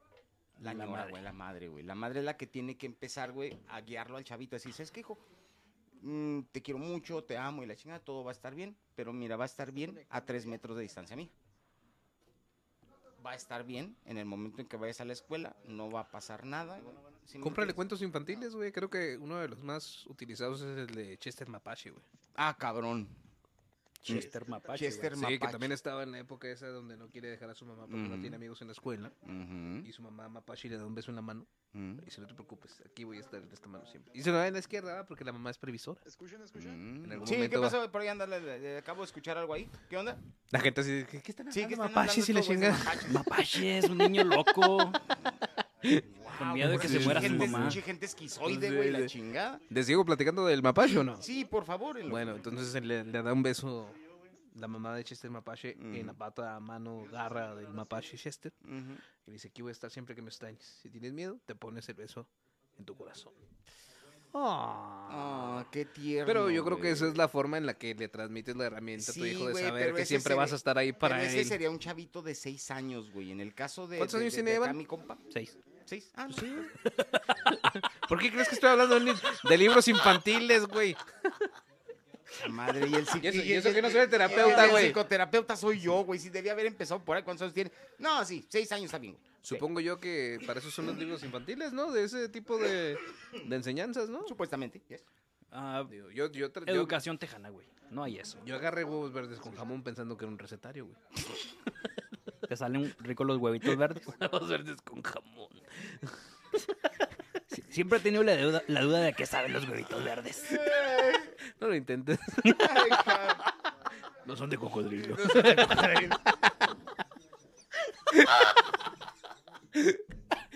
la, La ñora, madre. güey, la madre, güey. La madre es la que tiene que empezar, güey, a guiarlo al chavito. Así, ¿sabes qué, hijo? Mm, te quiero mucho, te amo y la chingada, todo va a estar bien. Pero mira, va a estar bien a tres metros de distancia a mí. Va a estar bien en el momento en que vayas a la escuela, no va a pasar nada. güey. ¿Sí me Cómprale entiendes? cuentos infantiles, güey. Creo que uno de los más utilizados es el de Chester Mapache, güey. Ah, cabrón. Chester Mapache. güey. Chester Sí, que Mapache. también estaba en la época esa donde no quiere dejar a su mamá porque no Ujú. tiene amigos en la escuela. Ujú, Y su mamá Mapache le da un beso en la mano. ujú, Y dice, no te preocupes, aquí voy a estar en esta mano siempre. Y se lo da en la izquierda ¿verdad? porque la mamá es previsora. ¿Escuchan, escuchan? ujú. algún Sí, ¿qué momento va. pasó? Por ahí anda, le- le- le acabo de escuchar algo ahí. ¿Qué onda? La gente así, de, ¿qué, qué están Sí, hablando? que están Mapache hablando si la estos güeyes chingada. mapaches. Mapache es un niño loco. Con miedo de que Porque se son muera su gente- mamá. mucha gente esquizoide, güey, la chingada. ¿Les sigo platicando del Mapache o no? Sí, por favor. en lo- Bueno, entonces le, le da un beso la mamá de Chester Mapache en la Ujú. pata, mano, garra del Mapache Chester. Ujú. Y dice, aquí voy a estar siempre que me extrañes. Si tienes miedo, te pones el beso en tu corazón. Ah, qué tierno. Pero yo creo que güey. esa es la forma en la que le transmites la herramienta a tu Sí, hijo de güey, saber pero que ese siempre vas sería- a estar ahí para Pero ese él. sería un chavito de seis años, güey. En el caso de. ¿Cuántos de- años de- tiene de acá, Evan? mi compa? Seis. Seis. Ah, no. ¿Por qué crees que estoy hablando de, li- de libros infantiles, güey? La madre y el Y eso, psiquiatra. y eso que no soy el terapeuta, Terapeuta, güey. güey. Psicoterapeuta soy yo, güey. Si debía haber empezado por ahí, ¿cuántos años tiene? No, sí, seis años está bien, güey. Supongo yo que para eso son los libros infantiles, ¿no? De ese tipo de, de enseñanzas, ¿no? Supuestamente. yes. Ah, Digo, yo, yo, tra- yo- educación tejana, güey. No hay eso. yo agarré huevos verdes con jamón pensando que era un recetario, güey. Te salen ricos los huevitos verdes. huevos verdes con jamón. Sí, Siempre he tenido la duda, la duda de que saben los huevitos verdes. No lo intentes. No son de cocodrilo.